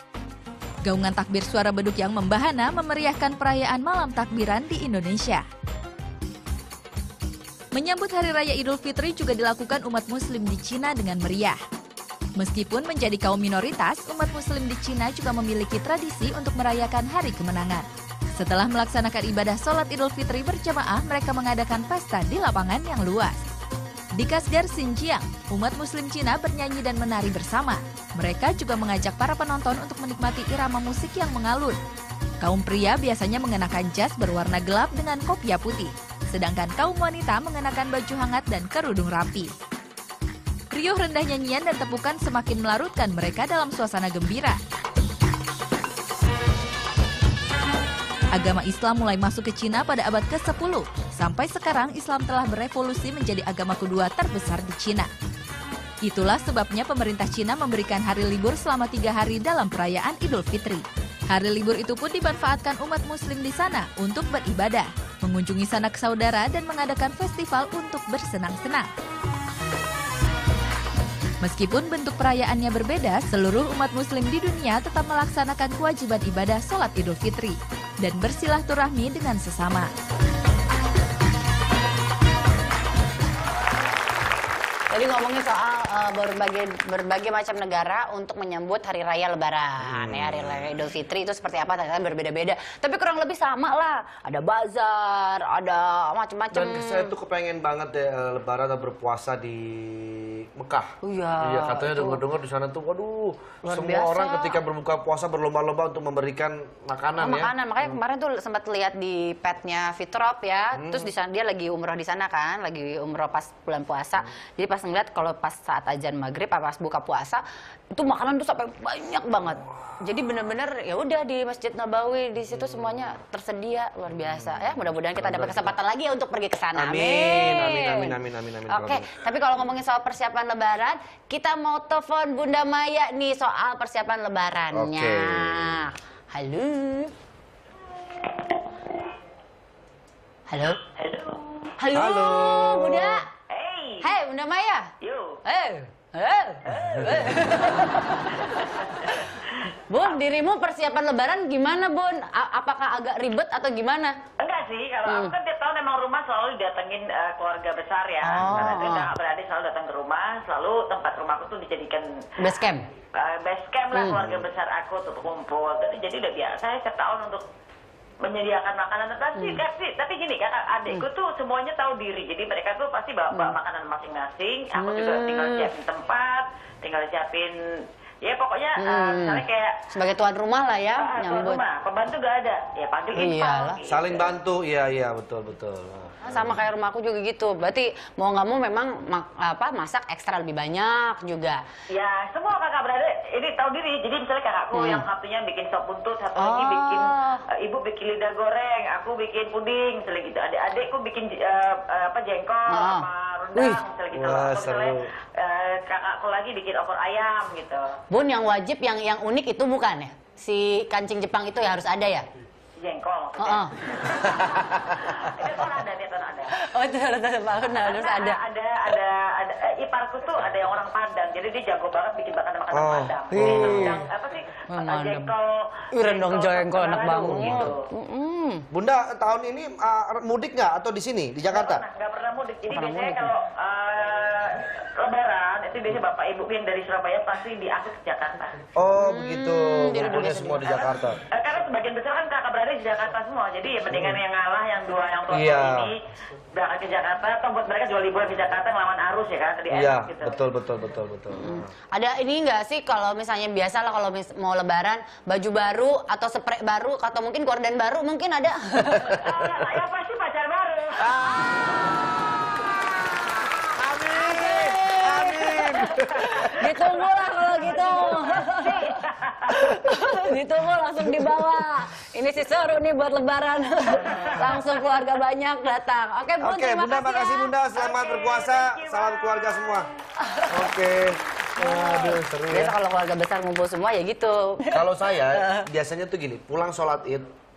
Gaungan takbir suara beduk yang membahana memeriahkan perayaan malam takbiran di Indonesia. Menyambut Hari Raya Idul Fitri juga dilakukan umat muslim di Cina dengan meriah. Meskipun menjadi kaum minoritas, umat muslim di Cina juga memiliki tradisi untuk merayakan hari kemenangan. Setelah melaksanakan ibadah sholat Idul Fitri berjamaah, mereka mengadakan pesta di lapangan yang luas. Di Kasgar Xinjiang, umat muslim Cina bernyanyi dan menari bersama. Mereka juga mengajak para penonton untuk menikmati irama musik yang mengalun. Kaum pria biasanya mengenakan jas berwarna gelap dengan kopiah putih, sedangkan kaum wanita mengenakan baju hangat dan kerudung rapi. Riuh rendah nyanyian dan tepukan semakin melarutkan mereka dalam suasana gembira. Agama Islam mulai masuk ke Cina pada abad ke-10. Sampai sekarang Islam telah berevolusi menjadi agama kedua terbesar di Cina. Itulah sebabnya pemerintah Cina memberikan hari libur selama tiga hari dalam perayaan Idul Fitri. Hari libur itu pun dimanfaatkan umat muslim di sana untuk beribadah, mengunjungi sanak saudara dan mengadakan festival untuk bersenang-senang. Meskipun bentuk perayaannya berbeda, seluruh umat muslim di dunia tetap melaksanakan kewajiban ibadah sholat idul fitri dan bersilaturahmi dengan sesama. Jadi ngomongin soal uh, berbagai berbagai macam negara untuk menyambut hari raya Lebaran ya hari raya Idul Fitri itu seperti apa ternyata berbeda-beda. Tapi kurang lebih sama lah. Ada bazar, ada macam-macam. Dan saya tuh kepengen banget deh eh, lebaran atau berpuasa di Mekah. Oh iya, Iya, katanya dengar-dengar di sana tuh waduh, Luar semua biasa. orang ketika berbuka puasa berlomba-lomba untuk memberikan makanan Oh, ya. makanan. Makanya kemarin tuh sempat lihat di petnya Fitrop ya. Hmm. terus di sana dia lagi umroh di sana kan lagi umroh pas bulan puasa. Hmm. jadi pas ngeliat kalau pas saat ajan maghrib apa pas buka puasa itu makanan tuh sampai banyak banget. Jadi bener-bener ya udah di Masjid Nabawi di situ semuanya tersedia luar biasa. Ya mudah-mudahan kita dapat kesempatan lagi ya untuk pergi ke sana. Amin, amin, amin, amin, amin, amin. oke tapi kalau ngomongin soal persiapan lebaran kita mau telepon Bunda Maya nih soal persiapan lebarannya Oke. halo Halo. Halo. Halo. Halo. Bunda. Hey. Hei, Bunda Maya. Yo. Hei. Hei. Hei. Bun, dirimu persiapan lebaran gimana, Bun? A- apakah agak ribet atau gimana? Enggak sih, kalau aku kan tiap tahun emang rumah selalu didatengin eh, keluarga besar ya. Oh. Karena itu udah beradik selalu datang ke rumah, selalu tempat rumahku tuh dijadikan Base camp. eh, base camp lah Hmm. keluarga besar aku untuk kumpul. Jadi, jadi udah biasa ya setiap tahun untuk menyediakan makanan tapi Hmm. tapi, tapi gini kan adikku tuh semuanya tahu diri jadi mereka tuh pasti bawa, bawa makanan masing-masing aku juga Hmm. tinggal siapin tempat tinggal siapin ya pokoknya eh, Hmm. misalnya kayak Sebagai tuan rumah lah ya, tuan nyambut. rumah, pembantu gak ada. Ya panggil Iyalah. gitu. Saling bantu, iya iya betul betul. Ah, Sama kayak rumahku juga gitu. Berarti mau nggak mau memang mak- apa masak ekstra lebih banyak juga. Ya semua kakak beradik ini tahu diri. Jadi misalnya kakakku yang satunya bikin sop buntut, satu lagi Hmm. Oh. bikin eh, ibu bikin lidah goreng, aku bikin puding, misalnya gitu. Adik-adikku bikin eh, apa jengkol Ah. sama rendang, Wih. misalnya gitu. Wah, Atau misalnya seru. eh, kakakku lagi bikin opor ayam gitu. Bun, yang wajib yang yang unik itu bukan ya? Si kancing Jepang itu ya harus ada ya? Jengkol Oh, oh. Itu kan ada, itu ada. oh itu harus ada. Nah, harus ada. ada ada ada eh, iparku tuh ada yang orang Padang jadi dia jago banget bikin makanan makanan Oh. Padang Ih. Jadi rendang apa sih Oh, eh, jengkol Ih, rendang jengkol enak banget. gitu Mm-mm. Bunda tahun ini uh, mudik nggak atau di sini di Nggak Jakarta? pernah, nggak pernah mudik jadi pernah biasanya mudik. kalau eh, lebaran itu biasanya bapak ibu yang dari Surabaya pasti diangkut ke Jakarta Oh begitu, di ngumpulnya Indonesia semua di Jakarta. karena sebagian besar kan kakak beradik di Jakarta semua jadi ya mendingan yang ngalah yang dua yang tua Iya. ini berangkat ke Jakarta atau buat mereka jual liburan di Jakarta ngelawan arus ya kan tadi Iya, gitu betul betul betul betul. Ada ini enggak sih kalau misalnya biasa lah kalau mis- mau lebaran baju baru atau spray baru atau mungkin gorden baru mungkin ada. Ah, yang pasti pacar baru. Amin, amin. Ditunggu lah kalau gitu. Ditunggu langsung dibawa. Ini sih seru nih buat lebaran. langsung keluarga banyak datang. Oke, Bun, Oke, terima Bunda kasih makasih ya. Bunda, selamat Oke, berpuasa, salam keluarga semua. Oke. Aduh, seru ya. Biasa kalau keluarga besar ngumpul semua ya gitu. Kalau saya biasanya tuh gini, pulang sholat id